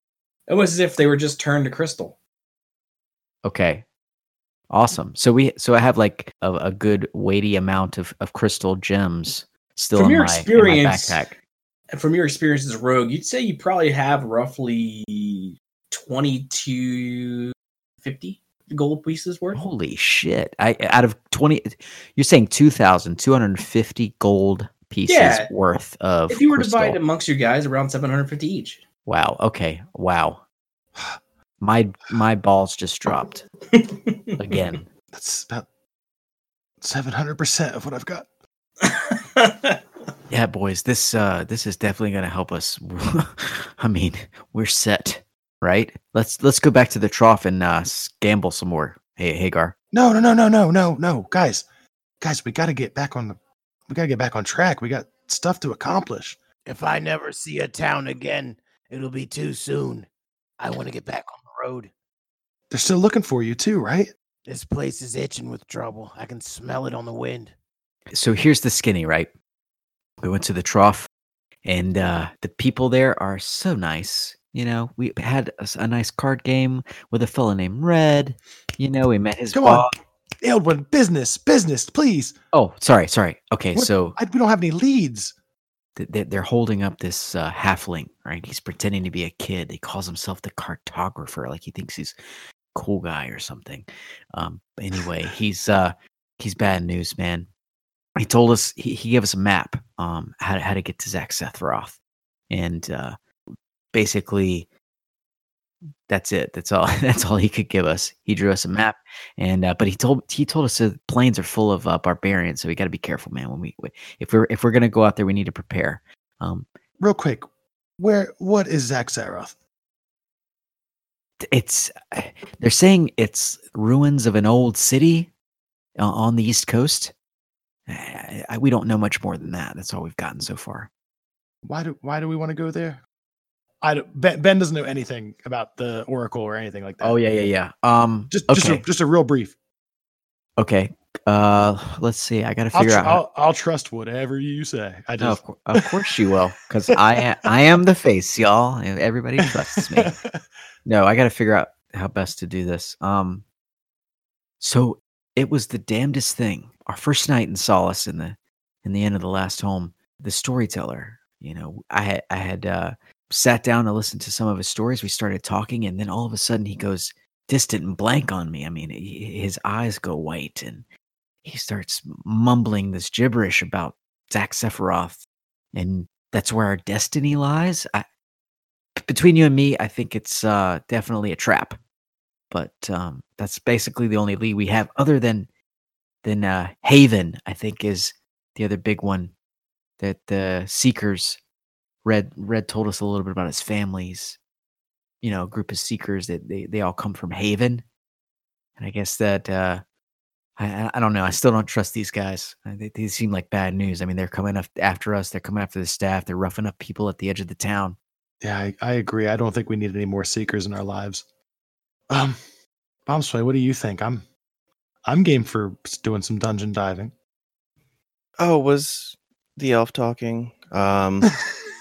Almost as if they were just turned to crystal. Okay. Awesome. So we so I have like a, a good weighty amount of, of crystal gems still From in, your my, in my experience- backpack. And from your experience as a rogue, you'd say you probably have roughly 20 to 50 gold pieces worth. Holy shit. I out of 20 you're saying 2250 gold pieces Yeah. worth of if you were crystal. divided amongst you guys, around 750 each. Wow. Okay. Wow. My my balls just dropped again. That's about seven hundred percent of what I've got. yeah, boys. This uh this is definitely going to help us. I mean, we're set, right? Let's let's go back to the trough and uh gamble some more. Hey, Hagar. No, no, no, no, no, no, no, guys, guys, we got to get back on the, we got to get back on track. We got stuff to accomplish. If I never see a town again, it'll be too soon. I want to get back on the road. They're still looking for you too, right? This place is itching with trouble. I can smell it on the wind. So here's the skinny, right? We went to the trough and uh the people there are so nice. You know, we had a, s- a nice card game with a fella named Red. You know, we met his Come boss. on, Eldwin, business, business, please. Oh, sorry, sorry. Okay, What- so I, we don't have any leads. th- they- they're holding up this uh, halfling, right? He's pretending to be a kid. He calls himself the cartographer, like he thinks he's a cool guy or something. Um, but anyway, he's uh, he's bad news, man. He told us he, he gave us a map, um, how to, how to get to Zach Sethroth, and uh, basically that's it. That's all. That's all he could give us. He drew us a map, and uh, but he told he told us the plains are full of uh, barbarians, so we got to be careful, man. When we if we're if we're gonna go out there, we need to prepare. Um, Real quick, where what is Zach Zaroth? t- it's they're saying it's ruins of an old city uh, on the east coast. I, I- we don't know much more than that. That's all we've gotten so far. Why do why do we want to go there? I don't, ben, ben doesn't know anything about the Oracle or anything like that. Oh, yeah, yeah, yeah. Um, just okay, just a, just a real brief. okay. Uh, let's see. I got to I'll, figure tr- out. how- I'll I'll trust whatever you say. I No, just of, cour- of course you will, because I am, I am the face, y'all. and Everybody trusts me. No, I got to figure out how best to do this. Um, so it was the damnedest thing. Our first night in Solace, in the in the end of the last home, the storyteller. You know, I had I had uh, sat down to listen to some of his stories. We started talking, and then all of a sudden, he goes distant and blank on me. I mean, he, his eyes go white, and he starts mumbling this gibberish about Zach Sephiroth, and that's where our destiny lies. I, b- between you and me, I think it's uh, definitely a trap. But um, that's basically the only lead we have, other than than uh, Haven. I think is the other big one that the Seekers. Red Red told us a little bit about his families. You know, a group of Seekers that they they all come from Haven, and I guess that. Uh, I- I, I don't know. I still don't trust these guys. Uh, They, they seem like bad news. I mean, they're coming af- after us. They're coming after the staff. They're roughing up people at the edge of the town. yeah, I, I agree. I don't think we need any more seekers in our lives. Um, Bomb Sway, what do you think? I'm I'm game for s- doing some dungeon diving. Oh, was the elf talking? Um,